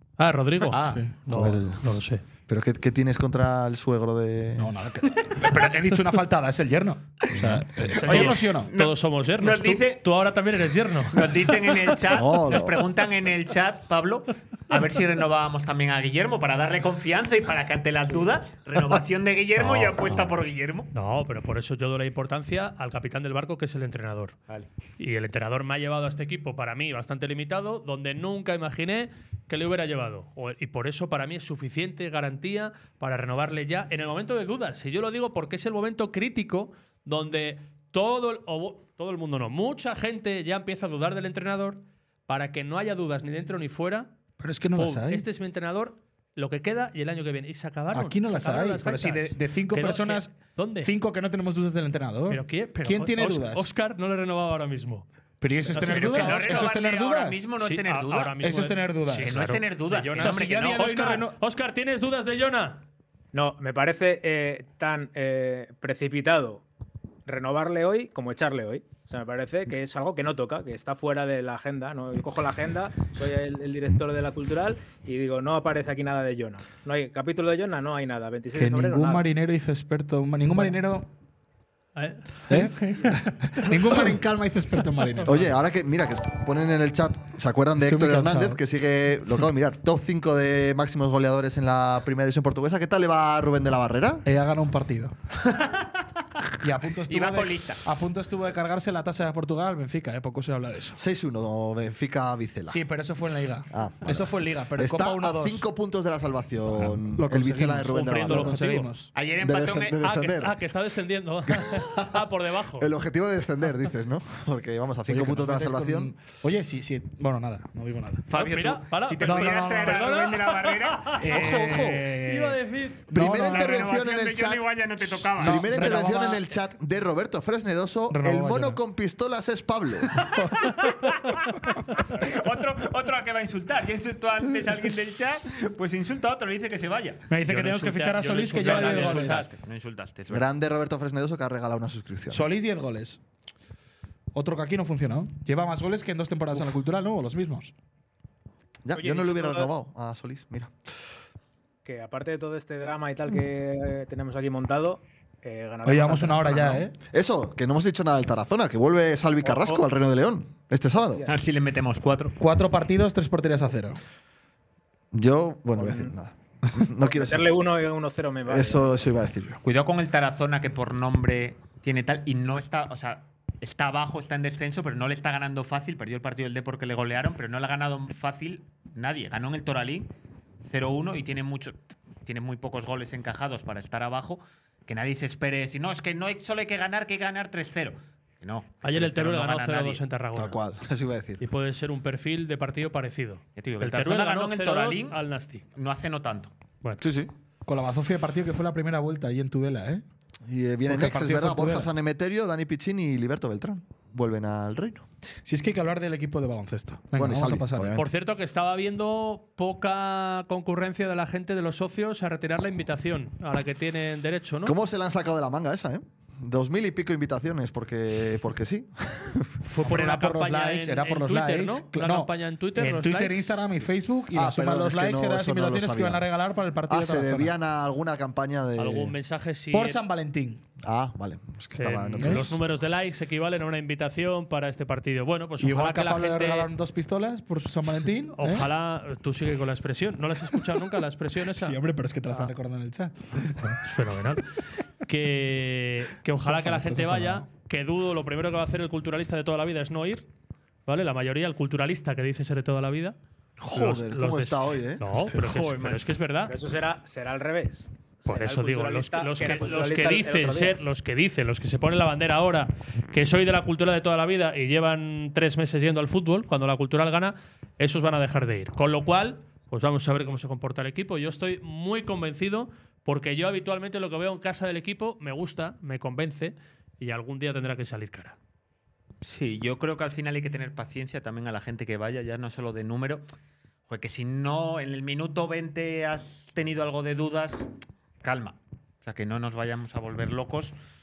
Ah, Rodrigo. Ah. no, Joder. no lo sé. ¿Pero qué, qué tienes contra el suegro de.? No, nada. que- pero he dicho una faltada, es el yerno. O sea, ¿es el yerno sí o no? Todos somos yernos. nos Tú- dice- tú, ahora también eres yerno. Nos dicen en el chat, No, no. nos preguntan en el chat, Pablo, a ver si renovábamos también a Guillermo para darle confianza y para que ante las dudas, renovación de Guillermo y apuesta por Guillermo. No, pero por eso yo doy la importancia al capitán del barco, que es el entrenador. Y el entrenador me ha llevado a este equipo, para mí, bastante limitado, donde nunca imaginé que le hubiera llevado. O- Y por eso, para mí, es suficiente garantía para renovarle ya en el momento de dudas. Si yo lo digo porque es el momento crítico donde todo el, o bu- todo el mundo no, mucha gente ya empieza a dudar del entrenador para que no haya dudas ni dentro ni fuera. Pero es que no Pum, las hay. Este es mi entrenador, lo que queda y el año que viene. Y se acabaron. Aquí no se las acabaron hay. Pero si de, gaitas. de cinco Que no- personas, que- ¿Dónde? cinco que no tenemos dudas del entrenador. ¿Pero qué? Pero, ¿Quién jo- tiene Oscar- dudas? Oscar no le he renovado ahora mismo. pero ¿y eso es Pero tener que no dudas. eso es renovarle tener ahora dudas. mismo no es tener a- duda. ahora mismo Eso es tener dudas. Que no es tener dudas, De Jonas. que no, hombre, O sea, si que ya no. a día de hoy Oscar, no reno- Oscar, ¿tienes dudas de Jonah? No, me parece eh, tan eh, precipitado renovarle hoy como echarle hoy. O sea, me parece que es algo que no toca, que está fuera de la agenda. ¿no? Yo cojo la agenda, soy el, el director de la cultural y digo, no aparece aquí nada de Jonah. No hay capítulo de Jonah, no hay nada. 26 Que de febrero, ningún nada. marinero dice experto. un- Ningún marinero. ¿Eh? ¿eh? ningún marin calma dice experto en marinero. Oye, ahora que, mira, que ponen en el chat, ¿se acuerdan de Estoy muy Héctor cansado. Hernández? Que sigue, lo acabo de mirar, top 5 de máximos goleadores en la primera división portuguesa. ¿Qué tal le va a Rubén de la Barrera? Eh, ha ganado un partido. y a punto estuvo, Iba de, con lista. a punto estuvo de cargarse la tasa de Portugal al Benfica, eh, poco se habla de eso. 6-1, Benfica Vicela. Sí, pero eso fue en la Liga. Ah, vale. Eso fue en Liga, pero en Está Copa a 1-2. 5 puntos de la salvación Lo el Vicela de conseguimos, Rubén de la cumpliendo Lo Barrera. objetivo. conseguimos. Ayer De empató un- descender. Ah, Ah, que, Defender. ah, que está descendiendo. ah, por debajo. El objetivo de descender, dices, ¿no? Porque vamos a 5 Oye, que puntos de nos la metes salvación. con- Oye, sí, sí. Bueno, nada, no digo nada. Fabio, Mira, tú, para, si te perdona, no, pudieras no, traer perdona. a Rubén de la Barrera, Eh, Ojo, ojo. Iba a decir. Primera no, no, intervención Eh, en el chat. no te tocaba. Primera renovaba- intervención en el chat de Roberto Fresnedoso. Renovaba El mono Jonah. con pistolas es Pablo. otro, otro al que va a insultar. Ya insultó antes a alguien del chat, pues insulta a otro, le dice que se vaya. Me dice Yo que no tenemos que insulté- fichar a yo no Solís, que insulté a lleva no, nadie, 10 goles. insultaste, no insultaste. es verdad. Grande Roberto Fresnedoso que ha regalado una suscripción. Solís 10 goles. Otro que aquí no funcionó. Lleva más goles que en dos temporadas en la cultural, ¿no? O los mismos. Ya, Oye, yo no dicho lo hubiera todo- renovado a Solís, mira. Que aparte de todo este drama y tal que eh, tenemos aquí montado, eh, ganaremos. Oye, al Tarazona, ¿eh? ¿no? Eso, que no hemos dicho nada del Tarazona, que vuelve Salvi Carrasco al Reino de León este sábado. Hostia. A ver si le metemos cuatro. Cuatro partidos, tres porterías a cero. Yo, bueno, voy a decir nada. No quiero ser. Meterle uno y uno cero me vale. Eso, eso iba a Ah, decir yo. Cuidado con el Tarazona que por nombre tiene tal y no está, o sea, está abajo, está en descenso, pero no le está ganando fácil. Perdió el partido del D porque le golearon, pero no le ha ganado fácil nadie. Ganó en el Toralín 0-1 y tiene mucho, tiene muy pocos goles encajados para estar abajo. Que nadie se espere decir, no, es que no hay- solo hay que ganar, que hay que ganar 3-0. Que no. que Ayer el 3-0 Teruel no ganó gana 0-2 nadie. en Tarragona. Tal cual, eso iba a decir. Y puede ser un perfil de partido parecido. Ya te digo, Eh, El Teruel ganó en el Toralín al Nastic. no hace no tanto. Sí, sí. Con la bazofia de partido que fue la primera vuelta allí en Tudela, ¿eh? Y eh, vienen Porque el ex, es partido verdad, fue Borja Tudela. San Emeterio, Dani Piccini y Liberto Beltrán. Vuelven al Reino. Si es que hay que hablar del equipo de baloncesto. Venga, Bueno, y vamos Salvi, a pasar. obviamente. Por cierto, que estaba viendo poca concurrencia de la gente de los socios a retirar la invitación a la que tienen derecho, ¿no? ¿Cómo se la han sacado de la manga esa, eh? Dos mil y pico invitaciones, porque, porque sí. Fue por era una por los campaña likes, en- era por en los likes. Twitter, ¿no? La campaña en Twitter, los likes. Instagram y Facebook y Ah, la suma de perdón, los es que likes no, eran las eso no lo invitaciones que sabía. iban a regalar para el partido Ah, de se Tarazona. debían a alguna campaña de. Algún mensaje si Eh, Por San Valentín. Ah, vale. Es que estaba en- en otro- Eh, los números de likes equivalen a una invitación para este partido. Bueno, pues ojalá Igual que que a la Pablo le gente regalaron dos pistolas por San Valentín. ¿eh? Ojalá tú sigue con la expresión. ¿No la has escuchado nunca la expresión esa? Ah. Sí, hombre, pero es que te la están recordando en el chat. Es fenomenal. que, que ojalá que la gente vaya. Que dudo, lo primero que va a hacer el culturalista de toda la vida es no ir. ¿Vale? La mayoría, el culturalista que dice ser de toda la vida. Joder, cómo de- está hoy, eh. No, pero, es que es- pero es que es verdad. Pero eso será, será al revés. Por Será eso el digo, los, culturalista los era que, los culturalista que el- el dicen otro día. ser, los que dicen, los que se ponen la bandera ahora, que soy de la cultura de toda la vida y llevan tres meses yendo al fútbol, cuando la cultural gana, esos van a dejar de ir. Con lo cual, pues vamos a ver cómo se comporta el equipo. Yo estoy muy convencido, porque yo habitualmente lo que veo en casa del equipo me gusta, me convence, y algún día tendrá que salir cara. Sí, yo creo que al final hay que tener paciencia también a la gente que vaya, ya no solo de número. Joder, que si no, en el minuto 20 has tenido algo de dudas, calma. O sea, que no nos vayamos a volver locos.